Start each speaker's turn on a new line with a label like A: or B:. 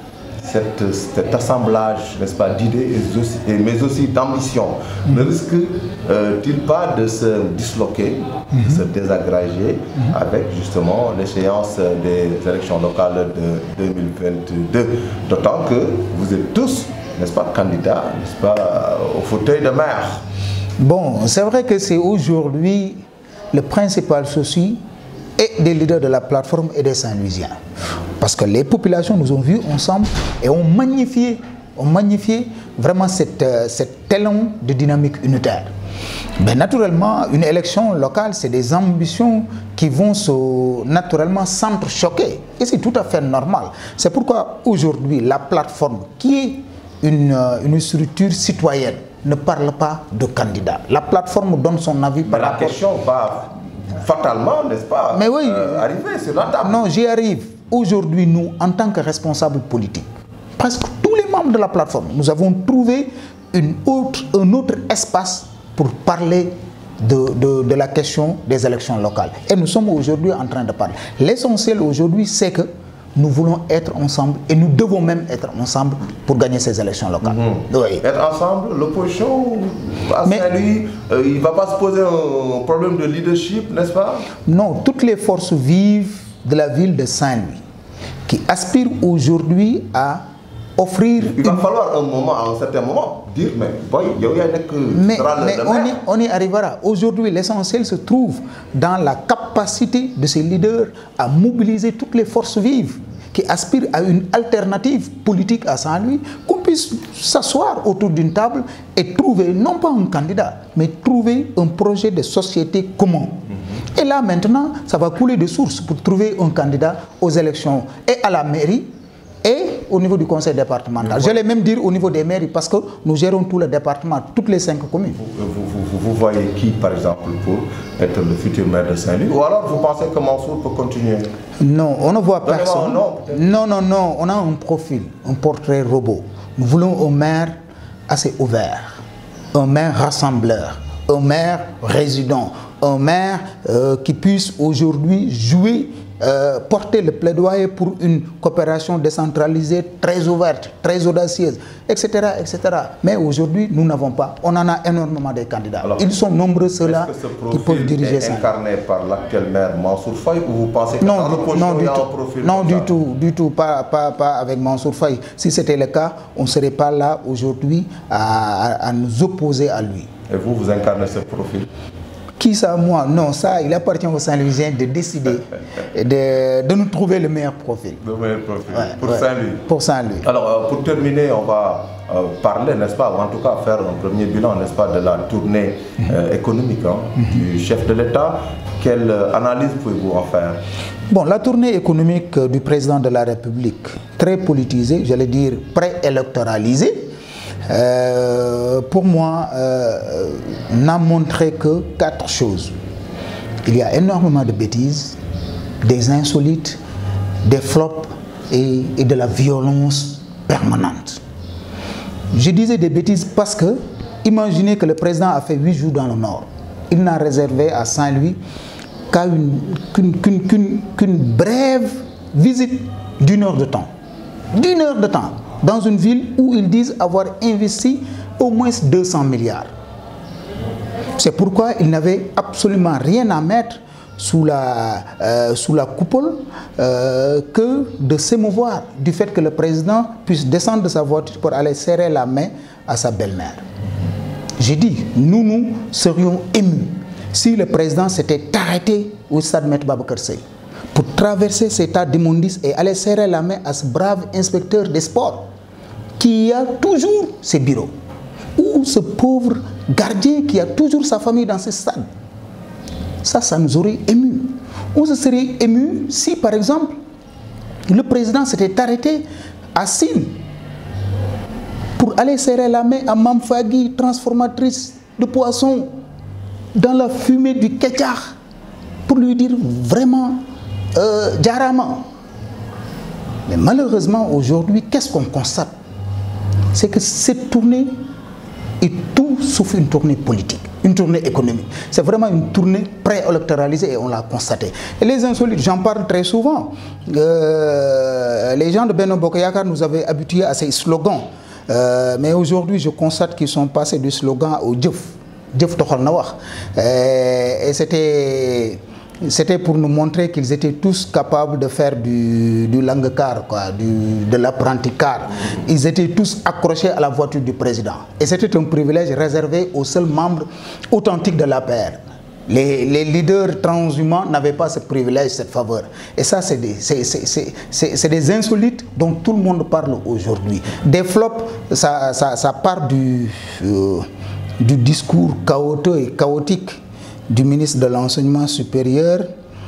A: cette- cet assemblage, n'est-ce pas, d'idées, aussi- mais aussi d'ambition, ne risque-t-il pas de se disloquer, de se désagréger avec justement l'échéance des élections locales de 2022 D'autant que vous êtes tous, n'est-ce pas, candidats, n'est-ce pas, au fauteuil de maire.
B: Bon, c'est vrai que c'est aujourd'hui le principal souci et des leaders de la plateforme et des Saint-Louisiens. Parce que les populations nous ont vus ensemble et ont magnifié, ont magnifié vraiment cette, euh, cet élan de dynamique unitaire. Mais naturellement, une élection locale, c'est des ambitions qui vont se, naturellement s'entrechoquer. Et c'est tout à fait normal. C'est pourquoi aujourd'hui, la plateforme, qui est une, euh, une structure citoyenne, ne parle pas de candidat. La plateforme donne son avis
A: Mais
B: par
A: la
B: rapport...
A: question va fatalement, n'est-ce pas,
B: Mais oui.
A: euh, arriver sur la table.
B: Non, j'y arrive. Aujourd'hui, nous, en tant que responsables politiques, presque tous les membres de la plateforme, nous avons trouvé une autre, un autre espace pour parler de, de- de la question des élections locales. Et nous sommes aujourd'hui en train de parler. L'essentiel aujourd'hui, c'est que nous voulons être ensemble et nous devons même être ensemble pour gagner ces élections locales. Oui.
A: Être ensemble, l'opposition, à
B: Mais-
A: Saint-Louis, euh, il ne va pas se poser un problème de leadership, n'est-ce pas?
B: Non, toutes les forces vives de la ville de Saint-Louis qui aspirent aujourd'hui à offrir...
A: Il va falloir un moment, à un certain moment, dire, mais boy, il y a que
B: mais, mais on, y, on y arrivera. Aujourd'hui, l'essentiel se trouve dans la capacité de ces leaders à mobiliser toutes les forces vives qui aspirent à une alternative politique à Saint-Louis, qu'on puisse s'asseoir autour d'une table et trouver, non pas un candidat, mais trouver un projet de société commun. Et là, maintenant, ça va couler de sources pour trouver un candidat aux élections et à la mairie et au niveau du conseil départemental. J'allais même dire au niveau des mairies parce que nous gérons tout le département, toutes les cinq communes.
A: Vous, vous, vous, voyez qui, par exemple, pour être le futur maire de Saint-Louis? Ou alors vous pensez que Mansour peut continuer?
B: Non, on ne voit personne. Non, non, non, non, on a un profil, un portrait robot. Nous voulons un maire assez ouvert, un maire rassembleur, un maire résident, un maire euh, qui puisse aujourd'hui jouer euh, porter le plaidoyer pour une coopération décentralisée très ouverte, très audacieuse, etc. etc. Mais aujourd'hui, nous n'avons pas. On en a énormément de candidats. Ils sont nombreux ceux-là qui peuvent diriger
A: ça. incarné par l'actuel maire Mansour Faye ou vous pensez que
B: non, du, non, du tout, profil non du tout, du tout, pas, pas, pas avec Mansour Faye. Si c'était le cas, on ne serait pas là aujourd'hui à, à nous opposer à lui.
A: Et vous, vous incarnez ce profil?
B: Qui ça, moi Non, ça, il appartient aux Saint-Louisiens de décider de, de, nous trouver le meilleur profil.
A: Le meilleur profil. pour Saint-Louis.
B: Pour Saint-Louis.
A: Alors, euh, pour terminer, on va euh, parler, n'est-ce pas, ou en tout cas faire un premier bilan, n'est-ce pas, de la tournée euh, économique hein, du chef de l'État. Quelle analyse pouvez-vous en faire?
B: Bon, la tournée économique du président de la République, très politisée, j'allais dire préélectoralisée, euh, pour moi, euh, n'a montré que quatre choses. Il y a énormément de bêtises, des insolites, des flops et, de la violence permanente. Je disais des bêtises parce que, imaginez que le président a fait huit jours dans le Nord. Il n'a réservé à Saint-Louis qu'une brève visite d'une heure de temps. D'une heure de temps dans une ville où ils disent avoir investi au moins 200 milliards. C'est pourquoi ils n'avaient absolument rien à mettre sous la, euh, sous la coupole euh, que de s'émouvoir du fait que le président puisse descendre de sa voiture pour aller serrer la main à sa belle-mère. J'ai dit, nous, nous serions émus si le président s'était arrêté au stade Maître Babacar pour traverser cet état d'immondice et aller serrer la main à ce brave inspecteur des sports qui a toujours ses bureaux. Ou ce pauvre gardien qui a toujours sa famille dans ce stade. Ça, ça nous aurait ému. On se serait ému si, par exemple, le président s'était arrêté à Sine pour aller serrer la main à Mamfagi, transformatrice de poissons, dans la fumée du ketchar, pour lui dire vraiment euh, Mais malheureusement, aujourd'hui, qu'est-ce qu'on constate? C'est que cette tournée est tout sauf une tournée politique, une tournée économique. C'est vraiment une tournée préélectoralisée et on l'a constaté. Et les insolites, j'en parle très souvent. Euh, les gens de Beno Bokoyakar nous avaient habitués à ces slogans. Euh, mais aujourd'hui, je constate qu'ils sont passés du slogan au Djouf. Djouf euh, Et c'était c'était pour nous montrer qu'ils étaient tous capables de faire du, du langue car, quoi, de l'apprenti car. Ils étaient tous accrochés à la voiture du président. Et c'était un privilège réservé aux seuls membres authentiques de la paire. Les, leaders transhumants n'avaient pas ce privilège, cette faveur. Et ça, c'est des, insolites dont tout le monde parle aujourd'hui. Des flops, ça, part du, euh, du discours chaotique et chaotique du ministre de l'Enseignement supérieur